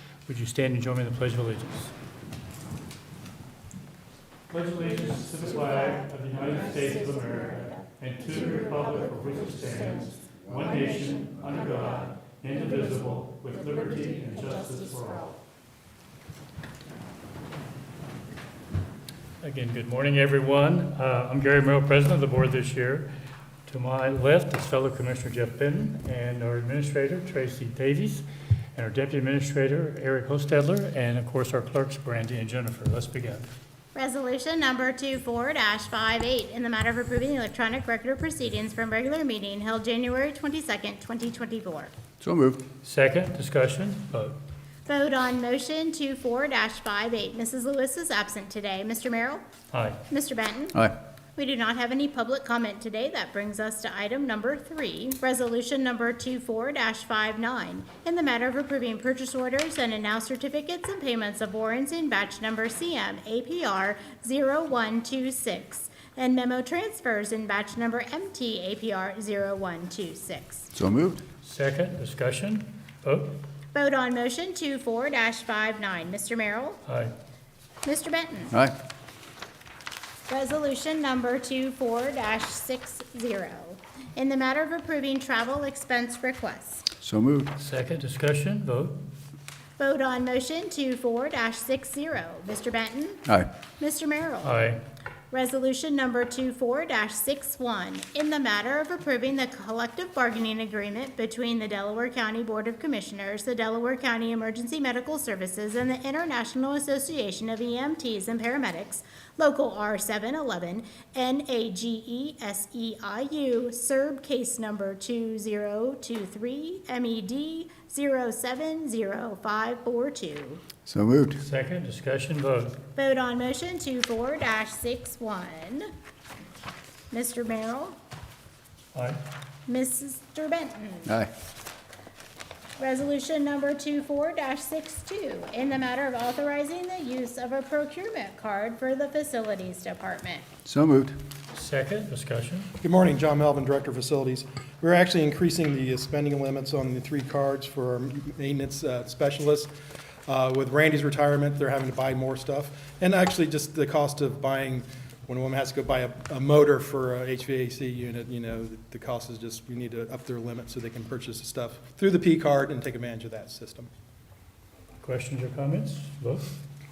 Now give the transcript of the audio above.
Would you stand and join me in the Pledge of Allegiance? Pledge allegiance to the flag of the United States of America and to the republic for which it stands, one nation, under God, indivisible, with liberty and justice for all. Again, good morning, everyone. Uh, I'm Gary Merrill, President of the Board this year. To my left is fellow Commissioner Jeff Benton and our Administrator Tracy Davies and our Deputy Administrator Eric Hostedler and of course our clerks Brandy and Jennifer. Let's begin. Resolution number 24-58, in the matter of approving the electronic record of proceedings from regular meeting held January 22nd, 2024. So moved. Second, discussion, vote. Vote on motion 24-58. Mrs. Lewis is absent today. Mr. Merrill? Aye. Mr. Benton? Aye. We do not have any public comment today. That brings us to item number three, resolution number 24-59, in the matter of approving purchase orders and announced certificates and payments of warrants in batch number CM APR 0126 and memo transfers in batch number MT APR 0126. So moved. Second, discussion, vote. Vote on motion 24-59. Mr. Merrill? Aye. Mr. Benton? Aye. Resolution number 24-60, in the matter of approving travel expense requests. So moved. Second, discussion, vote. Vote on motion 24-60. Mr. Benton? Aye. Mr. Merrill? Aye. Resolution number 24-61, in the matter of approving the collective bargaining agreement between the Delaware County Board of Commissioners, the Delaware County Emergency Medical Services, and the International Association of EMTs and Paramedics, Local R711, E NAGESEIU, SERB case number 2023 MED 070542. So moved. Second, discussion, vote. Vote on motion 24-61. Mr. Merrill? Aye. Mr. Benton? Aye. Resolution number 24-62, in the matter of authorizing the use of a procurement card for the Facilities Department. So moved. Second, discussion, Good morning, John Melvin, Director of Facilities. We're actually increasing the uh, spending limits on the three cards for our maintenance uh, specialists. Uh, With Randy's retirement, they're having to buy more stuff. And actually, just the cost of buying, when a woman has to go buy a- a motor for a HVAC unit, you know, the cost is just, we need to up their limit so they can purchase the stuff through the P card and take advantage of that system. questions or comments, vote.